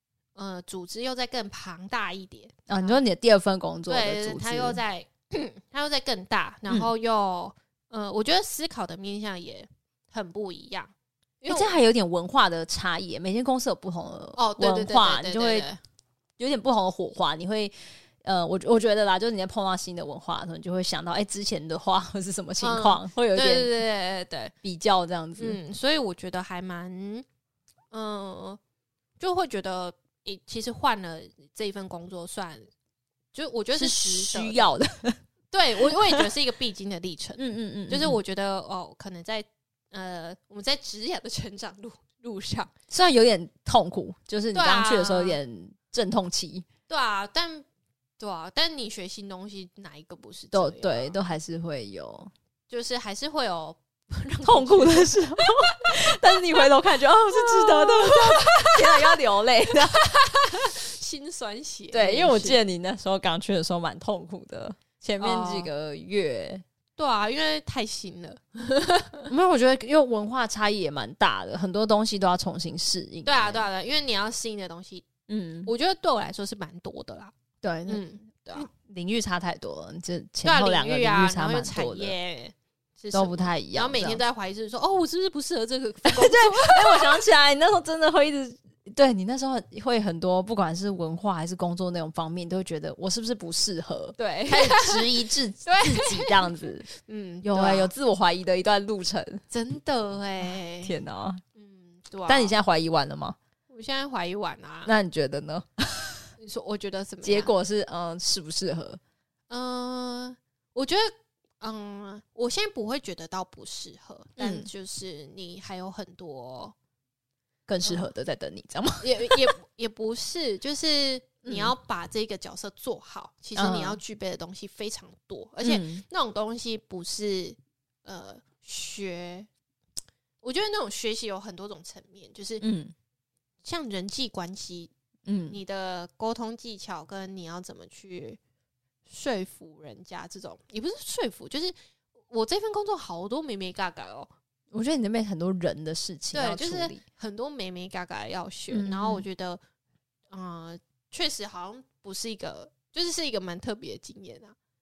呃组织又在更庞大一点，啊，你说你的第二份工作的嗯对，组织，嗯它又在 它又在更大，然后又、呃，我觉得思考的面向也很不一样，因诶为哦这我还有点文化的差异，每间公司有不同的哦，对对文对化，对对你就对会对有点不同的火花，你会。呃，我我觉得啦，就是你在碰到新的文化的时候，你就会想到，哎、之前的话或是什么情况，会有嗯对对对对对点对，比较这样子。嗯，所以我觉得还蛮，嗯、就会觉得，诶、其实换了这一份工作算，就我觉得是值得需的，要的。对我我也觉得是一个必经的历程，嗯嗯嗯，就是嗯，我觉得哦，可能在呃我们在职业的成长路路上。虽然有点痛苦，就是你对啊刚去的时候有点阵痛期，对啊，但对啊，但你学新东西哪一个不是这都样？啊对，都还是会有就是还是会有让痛苦的时候。 但是你回头看，觉得哦，是值得 的，天啊，要流泪。 心酸血泪对，因为我史记得你那时候刚去的时候蛮痛苦的，前面哦几个月，对啊，因为太新了， 没有，我觉得因为文化差异也蛮大的，很多东西都要重新适应。对啊，对，啊，对啊，因为你要适应的东西，嗯，我觉得对我来说是蛮多的啦。对，那嗯，对啊，领域差太多了，这对前后啊，两个领领域啊，然差后又蛮产多的，业是都什不么太一然样。后每天 都在，在怀疑是说，哦，我是不是不适合这个工作？ 哎，我想起来，你那时候真的会一直。对你那时候会很多，不管是文化还是工作那种方面，都会觉得我是不是不适合，对，开始 质疑自自己这样 子。嗯，有对哎、啊有自我怀疑的一段路程。真 的哎，天哪、嗯，对啊。但你现在怀疑完了吗？我现在怀疑完啊啦，那你觉得呢？你说我觉得什么样？结果是嗯，适不适合？嗯，我觉得，嗯，我现在不会觉得到不适合，但嗯就是你还有很多，嗯更适合的在等你，这样吗？也也也不是，就是你要嗯把这个角色做好，其实你要具备的东西非常多，而且嗯那种东西不是呃学，我觉得那种学习有很多种层面，就是嗯像人际关系，嗯你的沟通技巧跟你要怎么去说服人家，这种也不是说服，就是我这份工作好多没没嘎嘎哦，我觉得你那边很多人的事情对要处就是理，很多美美嘎嘎要学，嗯然后我嗯觉得，嗯、确实好像不是一个，就是是一个蛮特别的经验啊。